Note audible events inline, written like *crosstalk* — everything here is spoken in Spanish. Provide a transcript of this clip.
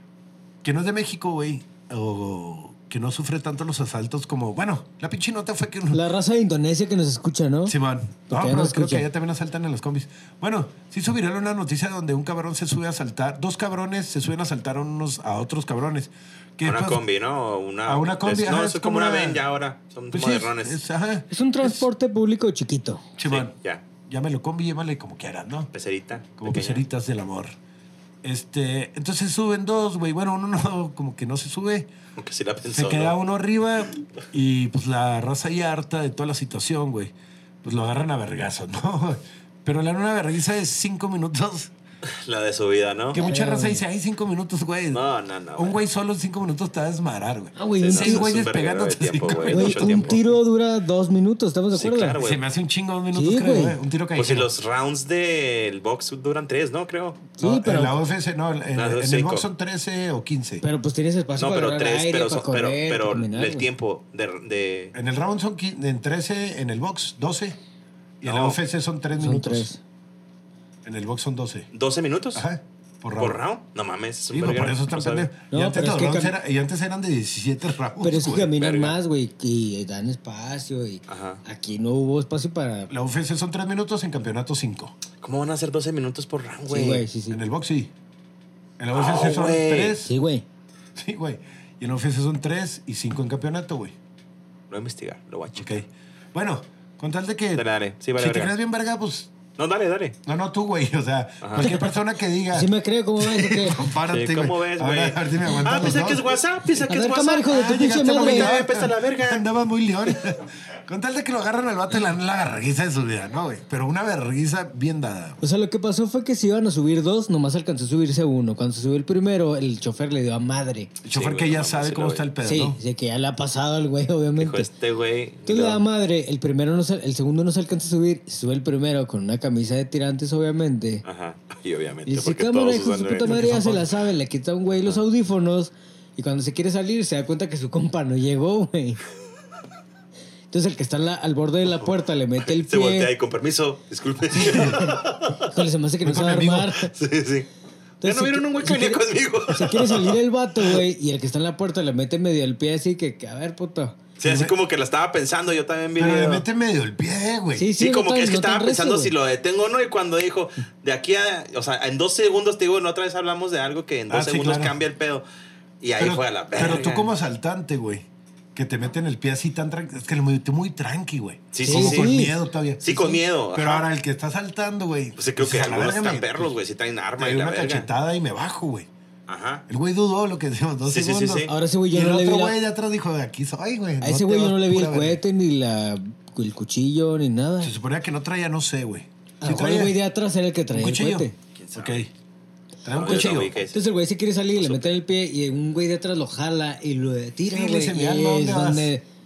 que no es de México, güey, o que no sufre tanto los asaltos como, bueno, la pinche nota fue que... La raza de Indonesia que nos escucha, ¿no? Simón. No, Porque pero ya nos creo que escuchan. allá también asaltan en las combis. Bueno, sí subieron una noticia donde un cabrón se sube a asaltar, dos cabrones se suben a asaltar a unos a otros cabrones. Que Una pues- combi, ¿no? O Una, A una combi, es- ajá, no, es es como como una una- ven ya ahora. Son pues sí, es- modernones. es- ajá. Es un transporte público chiquito. Simón. ya. Pues, Llámelo combi, llámale como quieras, ¿no? Pecerita. Como pequeña. peceritas del amor. Este, entonces suben dos, güey. Bueno, uno no, como que no se sube. Aunque sí la Se pensó. queda ¿no? uno arriba y pues la raza ya harta de toda la situación, güey. Pues lo agarran a vergazo, ¿no? *laughs* Pero le dan una vergüenza de cinco minutos. *laughs* La de su vida, ¿no? Que mucha Eh, raza güey. dice, ay, cinco minutos, güey. No, no, no, Un güey. güey solo en cinco minutos te va a desmarar, güey. Ah, güey, Sí, un no, Seis es tiro- un güeyes verguero de pegándote. tiempo, cinco minutos. güey, güey, mucho un tiempo. tiro dura dos minutos, ¿estamos de Sí, acuerdo? claro, güey. Se me hace un chingo dos minutos, Sí, creo, güey. güey. Un tiro Pues si callejero. los rounds del box duran tres, ¿no? Creo. Sí, No, pero, En la UFC, no, en, en Ah, el cinco. box son 13 o 15. pero pues tienes espacio No, para pero agarrar tres, aire, pero, para son- pero, correr, pero para caminar, el güey. tiempo de, de- En el round son quin- en 13, en el box 12. Y en la No. UFC son 3 Son minutos. tres. En el box son 12. 12 minutos Ajá. Por round. por round. No mames. es un Sí, pues, por verguero, eso están o sea, pendejos. No, y, antes pero los es que rounds cam- era- y antes eran de 17 rounds. Pero es que güey. caminan verga. más, güey, y dan espacio. Y Ajá. aquí no hubo espacio para. La UFC son 3 minutos, en campeonato 5. ¿Cómo van a hacer 12 minutos por round, Sí, güey, güey? sí, sí. En el box sí. En la No, UFC son güey. 3. Sí, güey. Sí, güey. Y en la UFC son 3 y 5 en campeonato, güey. lo voy a investigar, lo voy a Ok. checar. Bueno, con tal de que. Dale, dale. Sí, vale, si te verga. crees bien verga, pues. No, dale, dale. No, no, tú, güey. O sea, cualquier persona que diga. Sí me creo, ¿cómo ves? ¿O *laughs* qué? Párate, Sí, güey. ¿Cómo ves, A güey? ver, a ver si me aguantas Ah, los piensa dos. que es WhatsApp, piensa A que es ver, cámara, WhatsApp. hijo de Ah, tu pinche llegaste a la madre. mitad, Ah, empieza la verga. *laughs* Andaba muy león. Con tal de que lo agarran al vato y le dan la vergüenza de su vida, ¿no, güey? Pero una vergüenza bien dada. O sea, lo que pasó fue que si iban a subir dos, nomás alcanzó a subirse uno. Cuando se subió el primero, el chofer le dio a madre. El chofer güey, que ya no mames, sabe sí lo cómo vi. está el pedo, sí, ¿no? de que ya le ha pasado al güey, obviamente. Dijo este güey. Entonces le da madre, el primero no se- el segundo no se alcanza a subir, se sube el primero con una camisa de tirantes, obviamente. Ajá. Y obviamente. Y si porque cámara, todos hijo de su usan- puta madre, ya se la sabe, le quita a un güey Ah. los audífonos y cuando se quiere salir se da cuenta que su compa no llegó, güey. Entonces el que está en la- al borde de la puerta le mete el Se voltea pie, y con permiso, disculpe. sí, híjole, se me hace que no Voy se con va a mi amigo. armar. *laughs* sí. Ya Entonces, no si vieron un güey que qui- *laughs* si venía quiere- conmigo. Se quiere salir el vato, güey, y el que está en la puerta le mete medio el pie así que, que, a ver, puto. *laughs* Sí, así como que la estaba pensando, yo también vi. Pero le video. mete medio el pie, güey. Sí, Sí, no como tan- que es que no tan estaba recio, pensando si güey. lo detengo o no. Y cuando dijo, de aquí a. O sea, en dos segundos, te digo, no, otra vez hablamos de algo que en dos Ah, sí, segundos claro. cambia el pedo. Y ahí fue a la verga. pero tú como asaltante, güey, que te meten el pie así tan tranqui, es que lo metiste muy tranqui, güey. Sí, Como sí, sí. con Sí. miedo todavía. Sí, con miedo. Pero ajá. ahora el que está saltando, güey. Pues sí, creo que dices, "A la algunos verga, están me- perros, güey. Si traen Me arma y dio la una verga. cachetada y me bajo, güey. Ajá. El güey dudó lo que decíamos dos Sí, sí, sí, segundos. sí. Ahora ese güey yo y el no le vi otro la- güey de atrás dijo, de aquí soy, güey. A ese te güey yo vas, no le vi el pura verga". cohete, ni la, el cuchillo, ni nada. Se suponía que no traía, no sé, güey. A lo mejor el güey de atrás era el que ¿Un traía el cuchillo? cohete. ¿Quién Ok. sabe? Trae un No, yo cuchillo. no vi que ese- Entonces el güey se quiere salir, le mete el pie y un güey de atrás lo jala y lo tira, Sí, le güey. dice, y "Mi alma, ¿dónde es vas?" donde